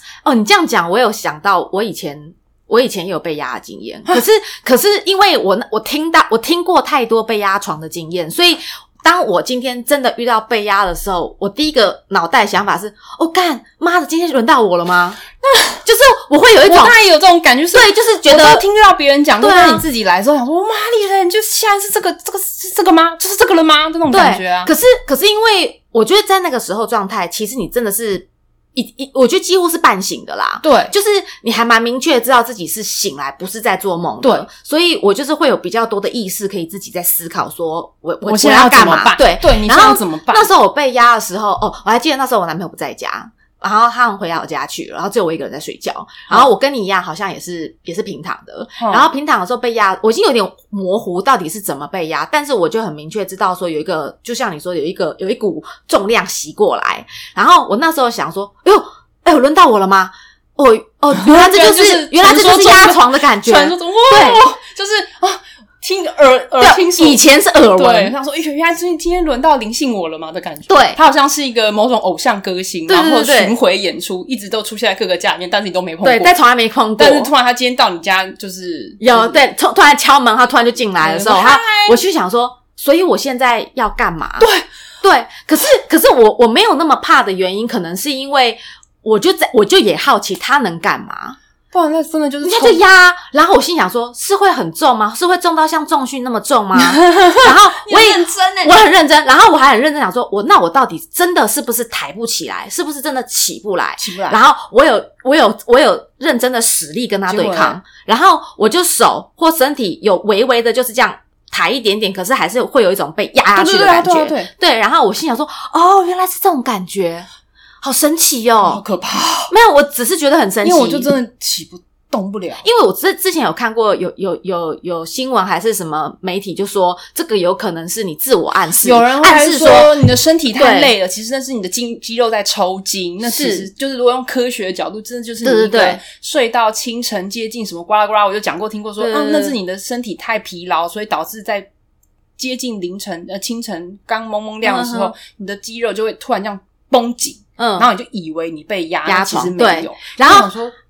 哦，你这样讲，我有想到我以前。我以前也有被压的经验，可是可是因为我那我听到我听过太多被压床的经验，所以当我今天真的遇到被压的时候，我第一个脑袋想法是：哦，干妈的，今天轮到我 了吗？就是我会有一我种大概有这种感觉，是哎对，就是觉我得都听到别人讲，对啊但是你自己来的时候想说，妈丽人，就现在是这个这个是这个吗？就是这个了吗？这种对，感觉啊，可是可是因为我觉得在那个时候状态，其实你真的是一一，我觉得几乎是半醒的啦。对，就是你还蛮明确知道自己是醒来，不是在做梦的。对，所以我就是会有比较多的意识，可以自己在思考说我，我现在要怎干么嘛？办？对，对，你现在然要后怎么办？那时候我被压的时候，哦，我还记得那时候我男朋友不在家，然后他们回老家去了，然后只有我一个人在睡觉。然后我跟你一样，好像也是也是平躺的，嗯然后平躺的时候被压，我已经有点模糊到底是怎么被压，但是我就很明确知道说有一个，就像你说有一个有一股重量袭过来，然后我那时候想说，哎呦，哎呦，轮到我了吗？哦哦，原来这就是 原来这就是压床的感觉，传说中哇，就是啊，听耳耳听对，以前是耳对，闻，他说哎原来最近今天轮到灵性我了吗的感觉。对他好像是一个某种偶像歌星，对对然后对对巡回演出，一直都出现在各个家里面，但是你都没碰过。 对，但从来没碰过，但是突然他今天到你家，就是有，对，突突然敲门，他突然就进来的时候，嗯他我就想说，所以我现在要干嘛？对对，可是可是我我没有那么怕的原因，可能是因为我就在我就也好奇他能干嘛，不然那真的就是人家就压，然后我心想说，是会很重吗？是会重到像重训那么重 吗？然后我也。真我很认真，然后我还很认真想说，我那我到底真的是不是抬不起来，是不是真的起不来？起不来，然后我有我有我有认真的实力跟他对结果呢抗，然后我就手或身体有微微的就是这样抬一点点，可是还是会有一种被压下对去对的对啊感对觉。啊对，对然后我心想说，哦，原来是这种感觉，好神奇好哦！可怕，没有，我只是觉得很神奇，因为我就真的起不动不了。因为我之之前有看过有有有有新闻还是什么媒体就说这个有可能是你自我暗示，有人暗还示说你的身体太对累了，其实那是你的筋肌肉在抽筋。那其实是就是如果用科学的角度，真的就是你对一对个对睡到清晨接近什么呱啦呱啦，我就讲过听过说，对对嗯，对那是你的身体太疲劳，所以导致在接近凌晨呃清晨刚蒙蒙亮的时候，嗯你的肌肉就会突然这样绷紧，嗯然，后你就以为你被压，压其实床没对有。然后我想说